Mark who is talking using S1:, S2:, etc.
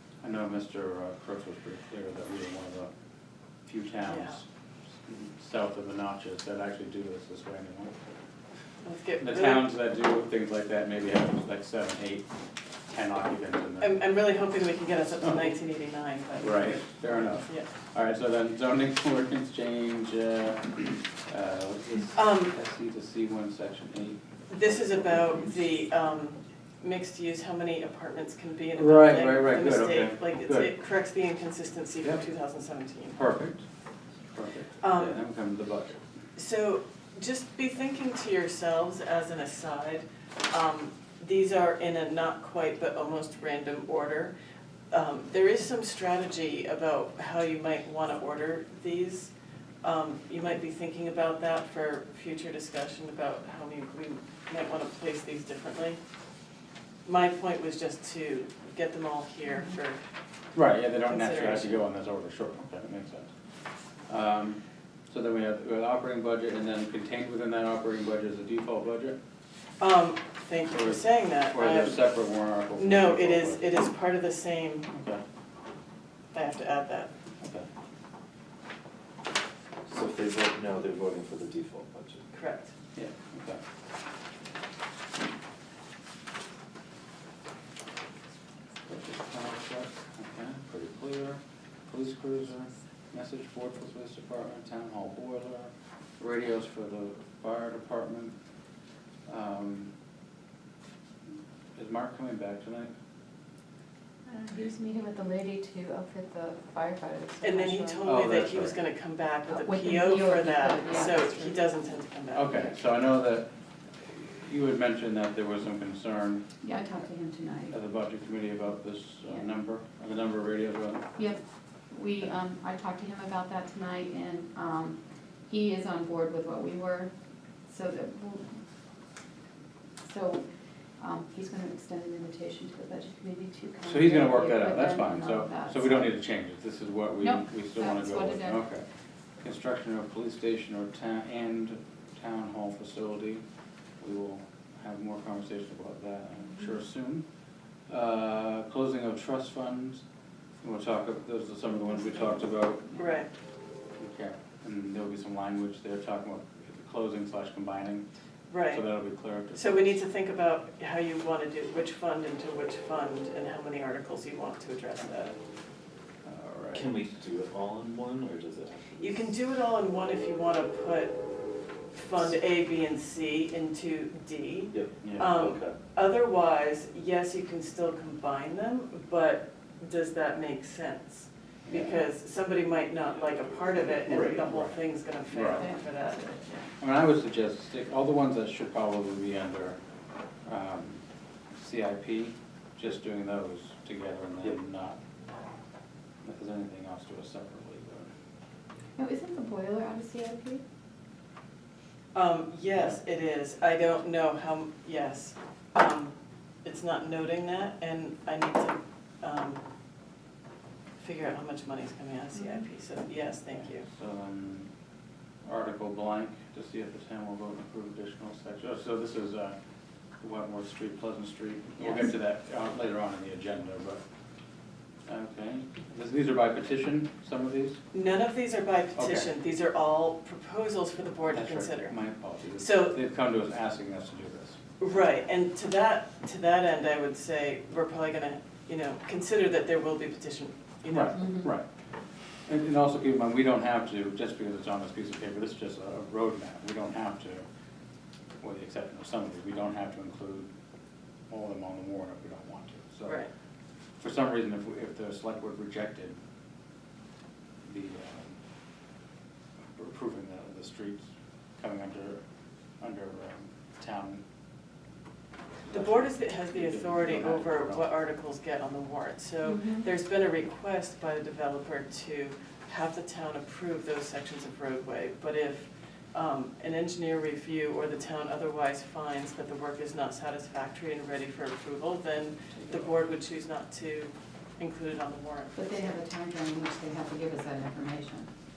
S1: I know Mr. uh, Crooks was pretty clear that we were one of the few towns south of the Notches that actually do this this way anymore.
S2: Let's get
S1: The
S2: really-
S1: towns that do things like that maybe have like seven, eight, ten occupants in
S2: I'm,
S1: them.
S2: I'm really hoping we can get us up
S1: Oh.
S2: to nineteen eighty-nine, but.
S1: Right, fair enough.
S2: Yeah.
S1: All right, so then zoning ordinance change, uh, uh, what's this?
S2: Um,
S1: SC to C one, section eight.
S2: This is about the, um, mixed use, how many apartments can be in a
S1: Right,
S2: building.
S1: right, right,
S2: The
S1: good, okay,
S2: mistake, like, it's-
S1: good.
S2: it corrects the inconsistency from
S1: Yep.
S2: two thousand seventeen.
S1: Perfect, perfect.
S2: Um,
S1: Yeah, Then we come to the budget.
S2: So just be thinking to yourselves as an aside, um, these are in a not quite but almost random order. Um, there is some strategy about how you might wanna order these. Um, you might be thinking about that for future discussion about how we, we might wanna place these differently. My point was just to get them all here for,
S1: Right, yeah, they don't naturally have to go on this order, sure, okay, that makes sense. Um, so then we have, we have operating budget, and then contained within that operating budget is a default budget,
S2: um, thank you for saying that.
S1: or is there a
S2: Um,
S1: separate warrant article? for
S2: No,
S1: the
S2: it
S1: default
S2: is, it is part of the same,
S1: budget? Okay,
S2: I have to add that.
S1: okay,
S3: So if they vote no, they're voting for the default budget.
S2: Correct.
S1: yeah, okay. Purchase power truck, okay, pretty clear, police cruiser, message board for the police department, town hall boiler, radios for the fire department. Um, Is Mark coming back tonight?
S4: Uh, He was meeting with the lady to outfit the firefighters.
S2: And then he
S4: Actually.
S2: told
S1: Oh,
S2: me that
S1: that's
S2: he was
S1: right.
S2: gonna come back with a
S4: With the
S2: PO
S4: PO,
S2: for that,
S4: yeah,
S2: so
S4: that's
S2: he
S4: right.
S2: doesn't tend to come back.
S1: Okay, so I know that you had mentioned that there was some concern
S4: Yeah, I talked to him
S1: at
S4: tonight.
S1: the budget committee about this uh,
S4: Yeah.
S1: number, uh, the number of radios. uh,
S4: Yep, we, um, I talked to him about that tonight and, um, he is on board with what we were, so that, we'll- so, um, he's gonna extend an invitation to the budget committee to come.
S1: So he's gonna
S4: and
S1: work
S4: meet
S1: that out,
S4: with
S1: that's
S4: them
S1: fine,
S4: and all
S1: so,
S4: of that,
S1: so we don't need to change it, this is what we,
S4: Nope,
S1: we still wanna
S4: that's
S1: go
S4: what
S1: with,
S4: it is.
S1: okay. Construction of police station or town, and town hall facility, we will have more conversation about that, I'm
S4: Mm-hmm.
S1: sure soon. Uh, closing of trust funds, we'll talk, ab- those are some of the ones we talked about
S2: Right,
S1: Okay, and there'll be some language there talking about closing slash combining, so
S2: right.
S1: that'll be clear. to-
S2: So we need to think about how you wanna do, which fund into which fund, and how many articles you want to address that.
S1: All right.
S3: Can we do it all in one, or does it have to be?
S2: You can do it all in one if you wanna put Fund A, B, and C into D.
S3: Yep,
S1: Yeah,
S2: Um,
S3: okay.
S2: Otherwise, yes, you can still combine them, but does that make sense? Because somebody might not like a part of it and
S1: Right,
S2: the whole
S1: right.
S2: thing's gonna fail
S1: Right.
S2: for that.
S1: I mean, I would suggest stick, all the ones that should probably be under, um, CIP, just doing those together and
S3: Yep.
S1: then not, if there's anything else to us separately, but.
S4: Now, isn't the boiler out of CIP?
S2: Um, yes, it is. I don't know how, m- yes. Um, it's not noting that and I need to, um, figure out how much money's coming out of CIP, so yes, thank you.
S1: So then, article blank, to see if the town will vote and approve additional section, oh, so this is, uh, Wentworth Street, Pleasant Street, we'll get
S2: Yes.
S1: to that uh, later on in the agenda, but. Okay, This- these are by petition, some of these?
S2: None of these are by petition. These are all proposals for the board to
S1: That's right,
S2: consider.
S1: My apologies,
S2: So
S1: they've come to us asking us to do this.
S2: Right, and to that, to that end, I would say, we're probably gonna, you know, consider that there will be petition, you know.
S1: Right, right. And, and also keep in mind, we don't have to, just because it's on this piece of paper, this is just a roadmap, we don't have to, with the exception of some of these, we don't have to include all of them on the warrant if we don't want to, so.
S2: Right,
S1: For some reason, if, we- if the select board rejected the, um, approving the, the streets coming under, under, um, town.
S2: the board is, has the authority over what articles get on the warrant, so
S4: Mhm.
S2: there's been a request by the developer to have the town approve those sections of roadway, but if um, an engineer review or the town otherwise finds that the work is not satisfactory and ready for approval, then the board would choose not to include it on the warrant.
S4: But they have a time during which they have to give us that information.